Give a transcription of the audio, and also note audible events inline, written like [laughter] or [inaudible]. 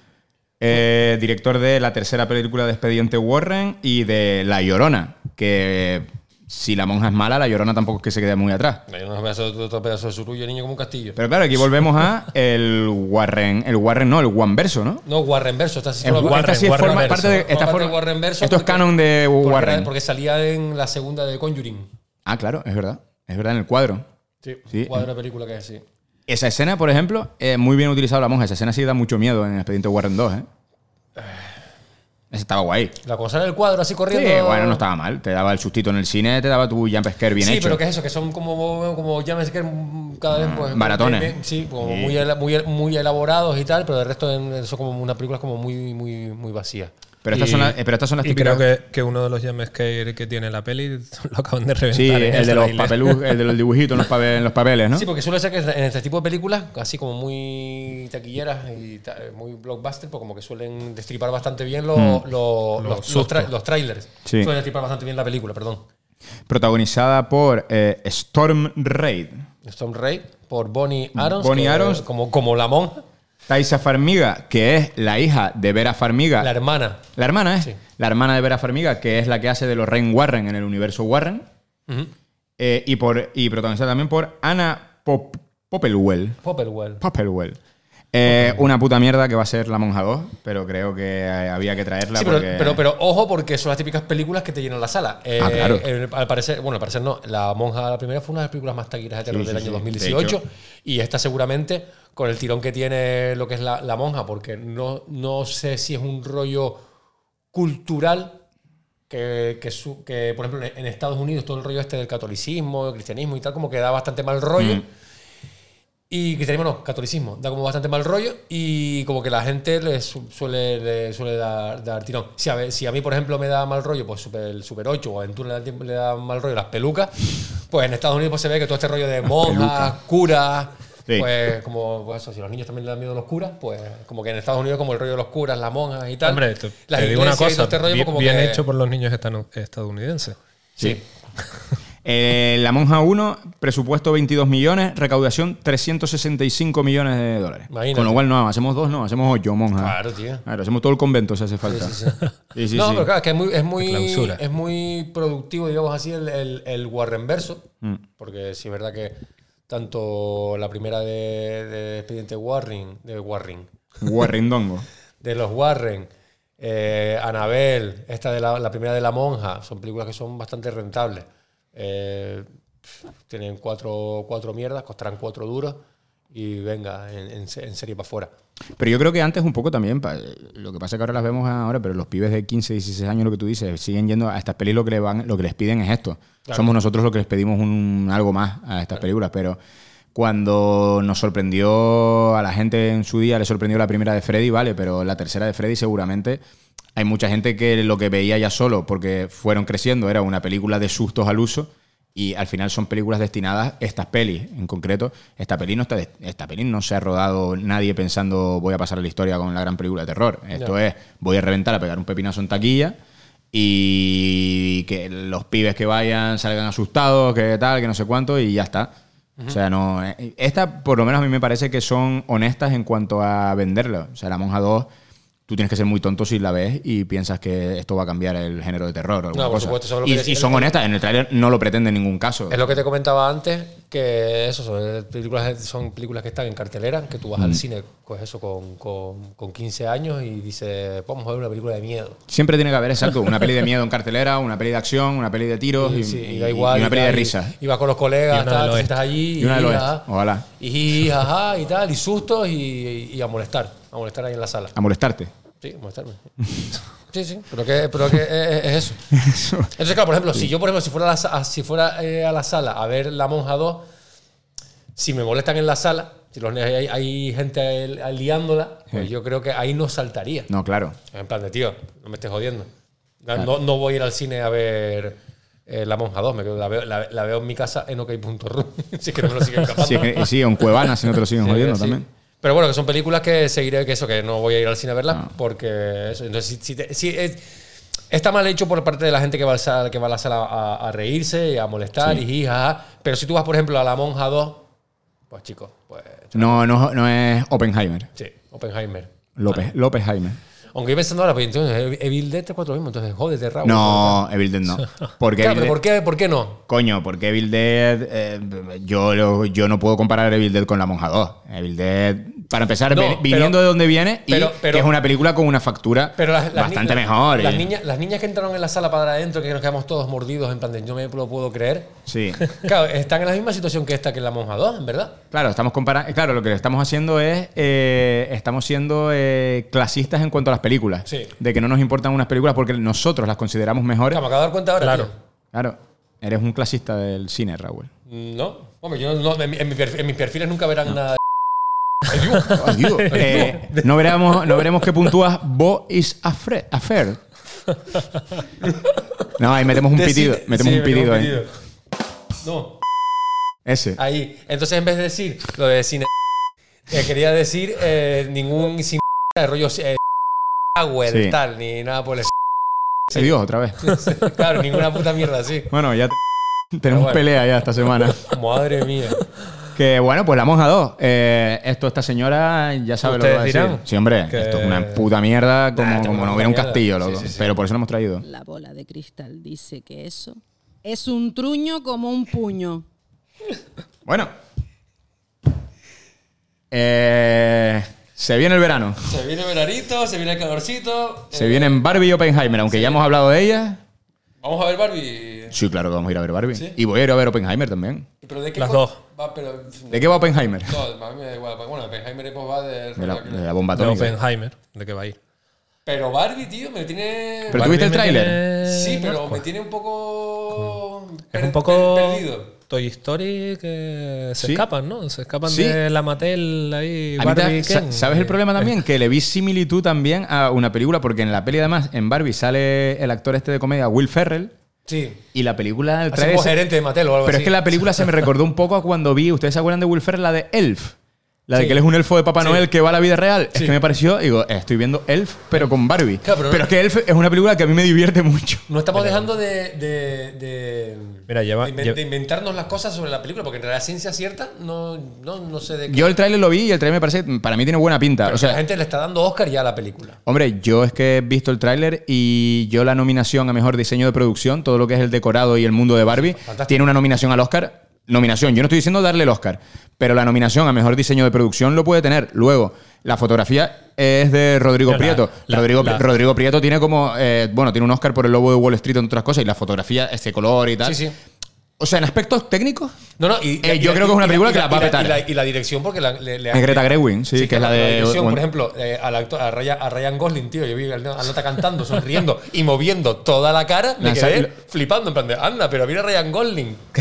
Eh, director de la tercera película de Expediente Warren y de La Llorona, que si la monja es mala, La Llorona tampoco es que se quede muy atrás. Hay unos pedazos, otros pedazos de surullo, niño como un castillo. Pero claro, aquí volvemos a el Warren, el Warren no, el Wanverso, ¿no? No, Warren Verso, esta sí, Es- forma- esta sí es forma- parte de- esta Forma forma- Warren Verso. esto es canon de porque, Warren. porque salía en la segunda de Conjuring. Ah, claro, es verdad. Es verdad, en el cuadro. Sí, Sí. cuadro de película que es así. Esa escena, por ejemplo, eh, muy bien utilizada la monja. Esa escena sí da mucho miedo en Expediente Warren 2, ¿eh? Esa estaba guay. La cosa del cuadro así corriendo. Sí, bueno, no estaba mal. Te daba el sustito en el cine, te daba tu jump scare bien sí, hecho. pero que es eso, que son como, como ya me sé que mm, cada vez pues, baratones. me- me- sí, como Sí. Muy, ela- muy, muy elaborados y tal, pero el resto en- eso como una película como muy, muy, muy vacía. Pero estas Y- son las- eh, pero estas son las y típicas- creo que, que uno de los jumpscare que tiene la peli [laughs] lo acaban de reventar. Sí, en este el de los tráiler. papelus, el de los dibujitos en los, pabe- en los papeles, ¿no? este Sí, porque suele ser que en este tipo de películas, así como muy taquilleras y ta- muy blockbuster, pues como que suelen destripar bastante bien los, Mm. los, Los los, los sustos. tra- los trailers. Sí. Suelen destripar bastante bien la película, perdón. Protagonizada por eh, Storm Raid, Storm Raid por Bonnie Arons. Bonnie que- Arons. Como, como la monja, Taisa Farmiga, que es la hija de Vera Farmiga. la hermana. La hermana es. La hermana de Vera Farmiga, que es la que hace de los Rain Warren en el universo Warren. Ujú. Eh, y, por, y protagonizada también por Anna Pop- Popelwell. Popelwell. Popelwell. Eh, Una puta mierda que va a ser La Monja 2, pero creo que eh, había que traerla Sí, pero, porque... pero, pero ojo porque son las típicas películas que te llenan la sala. Eh, Ah, claro. el- al parecer, bueno, al parecer no, La Monja la primera fue una de las películas más taquilleras de terror Sí, del sí, año sí. 2018 De hecho. y esta seguramente con el tirón que tiene lo que es La, La Monja porque no, no sé si es un rollo cultural que, que, su- que, por ejemplo, en Estados Unidos todo el rollo este del catolicismo, del cristianismo y tal, como que da bastante mal rollo. Mm. Y cristianismo no, catolicismo. Da como bastante mal rollo y como que la gente le su- suele, le suele dar, dar tirón. Si a, ve- si a mí, por ejemplo, me da mal rollo, pues super, el Super 8 o Aventura le da, tiempo- le da mal rollo las pelucas, pues en Estados Unidos pues, se ve que todo este rollo de monjas, pelucas. curas, Sí. pues como pues, eso, si a los niños también le dan miedo a los curas, pues como que en Estados Unidos como el rollo de los curas, las monjas y tal. Hombre, te, las te digo una iglesias y todo cosa. este rollo, bien pues, como bien que- hecho por los niños estanu- estadounidenses. Sí. [laughs] Eh, la Monja 1, presupuesto 22 millones, recaudación 365 millones de dólares. Imagínate. Con lo cual no, hacemos dos, no, hacemos ocho, monja. Claro, tío. Claro, hacemos todo el convento si hace falta. Sí, sí, sí. Sí, sí, no, sí. pero claro, es que es muy, es muy, clausura. es muy productivo, digamos así, el, el, el Warren verso. Mm. Porque sí es verdad que tanto la primera de, de Expediente Warren, de Warren, Guarrindongo. de los Warren, eh, Anabel, esta de la, la primera de La Monja, son películas que son bastante rentables. Eh, pf, tienen cuatro, cuatro mierdas, costarán cuatro duros y venga, en, en se- en serie para afuera. Pero yo creo que antes un poco también, pa- lo que pasa es que ahora las vemos ahora, pero los pibes de 15, 16 años, lo que tú dices, siguen yendo a estas pelis, lo que, le van, lo que les piden es esto. Claro. Somos nosotros los que les pedimos un, algo más a estas películas, pero cuando nos sorprendió a la gente en su día, le sorprendió la primera de Freddy, vale, pero la tercera de Freddy seguramente... Hay mucha gente que lo que veía ya solo, porque fueron creciendo, era una película de sustos al uso, y al final son películas destinadas, estas pelis en concreto, esta peli no está de- esta peli no se ha rodado nadie pensando voy a pasar a la historia con la gran película de terror. Esto Ya. es voy a reventar a pegar un pepinazo en taquilla y que los pibes que vayan salgan asustados, que tal, que no sé cuánto, y ya está. O sea, no. eh, Esta, por lo menos a mí me parece que son honestas en cuanto a venderla. O sea, La Monja 2, tú tienes que ser muy tonto si la ves y piensas que esto va a cambiar el género de terror. O alguna No, por cosa. supuesto, eso es lo y, que- y son honestas. En el tráiler no lo pretende en ningún caso. Es lo que te comentaba antes, que eso son películas, son películas que están en cartelera, que tú vas Mm. al cine pues eso con, con, con 15 años y dices, vamos a ver una película de miedo. Siempre tiene que haber, exacto, una peli de miedo en cartelera, una peli de acción, una peli de tiros y, Sí, y- da igual. y una peli tal, de risas. Y vas con los colegas, Y una del tal, te oeste. sientas allí. Y una del jaja, oeste, ojalá. Y jaja, y tal, y sustos y, y a molestar. A molestar ahí en la sala. A molestarte. Sí, a molestarme. [laughs] Sí, sí, pero que, pero que es, es eso. Entonces, claro, por ejemplo, si yo, por ejemplo, si fuera, a la, sa- si fuera eh, a la sala a ver La Monja 2, si me molestan en la sala, si los, hay, hay gente ahí- ahí liándola, pues Sí. yo creo que ahí no saltaría. No, claro. En plan de, tío, no me estés jodiendo. No, Claro. no- no voy a ir al cine a ver eh, La Monja 2, me quedo- la, veo, la- la veo en mi casa en ok.ru, [laughs] si es que no me lo siguen capando. Si es que- sí, [laughs] o en Cuevana, si no te lo siguen Sí, jodiendo Eh, sí. también. Pero bueno, que son películas que seguiré, que eso, que no voy a ir al cine a Ah. verlas, porque eso, entonces si, si te- si es- está mal hecho por parte de la gente que va, al sal- que va a la sala a, a reírse, y a molestar, Sí. y jaja. pero si tú vas, por ejemplo, a La Monja 2, pues chicos, pues No, no, no es Oppenheimer. sí, Oppenheimer. Ah. López, López Jaime. Aunque yo pensando ahora, pues entonces Evil Dead es este cuatro mismo, entonces jódete, Raúl. No, Evil [laughs] Dead no. Porque Claro, pero Evil Dead- ¿por qué, ¿por qué no? Coño, porque Evil Dead. eh, yo, lo- yo no puedo comparar Evil Dead con La Monja 2. Evil Dead, para empezar, No, ven- pero- viniendo de donde viene, y pero- pero- que es una película con una factura Pero las- las bastante ni- mejor. eh. Las y- niñas, las niñas que entraron en la sala para adentro, que nos quedamos todos mordidos, en plan de yo me lo puedo creer. Sí. Claro, están en la misma situación que esta que la Monja 2, en verdad. Claro, estamos comparando. Claro, lo que estamos haciendo es. eh, estamos siendo eh, clasistas en cuanto a las películas. Sí. De que no nos importan unas películas porque nosotros las consideramos mejores. Claro, me acabo de dar cuenta ahora. Claro. tío. Claro. Eres un clasista del cine, Raúl. No, hombre, yo no, en, mi- en mi perfil- en mis perfiles nunca verán nada de. Ay, Dios. Eh, no, veremos, no veremos qué puntúas Bo is afre- affair. No, ahí metemos un Decide- pitido. Metemos sí, un pitido ahí. No, Ese. ahí. Entonces, en vez de decir lo de cine, eh, quería decir eh, ningún sin de rollo eh, agua, Sí. tal, ni nada por el. Ay, Dios, otra vez. [laughs] claro, ninguna puta mierda así. Bueno, ya te- tenemos bueno. pelea ya esta semana. Madre mía. Que bueno, pues la monja 2. Eh, esto, esta señora ya sabe lo que Ustedes va a decir. dirán Sí, hombre, que- esto es una puta mierda, como, esto es como una no hubiera un puta castillo, mierda. loco. Sí, sí, sí. Pero por eso lo hemos traído. La bola de cristal dice que eso es un truño como un puño. Bueno. Eh, se viene el verano. Se viene veranito, se viene el calorcito. Se vienen Barbie y Oppenheimer, aunque ya hemos hablado de ella. Vamos a ver Barbie. Sí, claro que vamos a ir a ver Barbie. ¿Sí? Y voy a ir a ver Oppenheimer también. ¿Pero de qué Las fue- dos. Va, pero, ¿De qué va Oppenheimer? No, a mí me da igual. Bueno, Oppenheimer pues va de... De la, de la bomba De atómica. Oppenheimer, ¿de qué va a ir? Pero Barbie, tío, me tiene... ¿Pero eh, tú viste el Barbie me tráiler? tiene- Sí, pero me tiene un poco... Es per- un poco per- perdido. Toy Story que se Sí. escapan, ¿no? Se escapan Sí. de la Mattel ahí. A mí ta- Barbie sa- Ken. Eh, ¿Sabes el problema Eh. también? Que le vi similitud también a una película, porque en la peli además, en Barbie sale el actor este de comedia, Will Ferrell, Sí. y la película... el Así tráiler como se- gerente de Mattel o algo Pero así. es que la película se me recordó un poco a cuando vi, ¿ustedes se acuerdan de Will Ferrell? La de Elf. La de Sí. que él es un elfo de Papá Sí. Noel que va a la vida real. Sí. Es que me pareció, digo, eh, estoy viendo Elf, pero con Barbie. Claro, pero- pero es que Elf es una película que a mí me divierte mucho. No estamos dejando de... de, de- Mira, lleva- de inven- lleva- de inventarnos las cosas sobre la película, porque en realidad ciencia cierta no, no, no sé de qué... Yo el tráiler lo vi y el tráiler me parece, para mí tiene buena pinta. Pero o sea, la gente le está dando Oscar ya a la película. Hombre, yo es que he visto el tráiler y yo la nominación a mejor diseño de producción, todo lo que es el decorado y el mundo de Barbie, tiene una nominación al Oscar. Nominación, yo no estoy diciendo darle el Oscar, pero la nominación a mejor diseño de producción lo puede tener. Luego, la fotografía es de Rodrigo No, la- Prieto. la- Rodrigo, la- Rodrigo Prieto tiene como, eh, bueno, tiene un Oscar por el lobo de Wall Street, entre otras cosas, y la fotografía, este color y tal. Sí, sí. O sea, en aspectos técnicos, No, no, y, Eh, y- yo y- creo que es una y película que y la va a y petar. Y la, y la dirección, porque la, le, le- es Greta Gerwig, sí, Sí, que es la claro, de... dirección, por bueno, ejemplo, eh, al actor- a, Raya- a Ryan Gosling, tío, yo vi al al nota cantando, sonriendo y moviendo toda la cara, me Lanza- quedé flipando, en plan de, anda, pero mira a Ryan Gosling.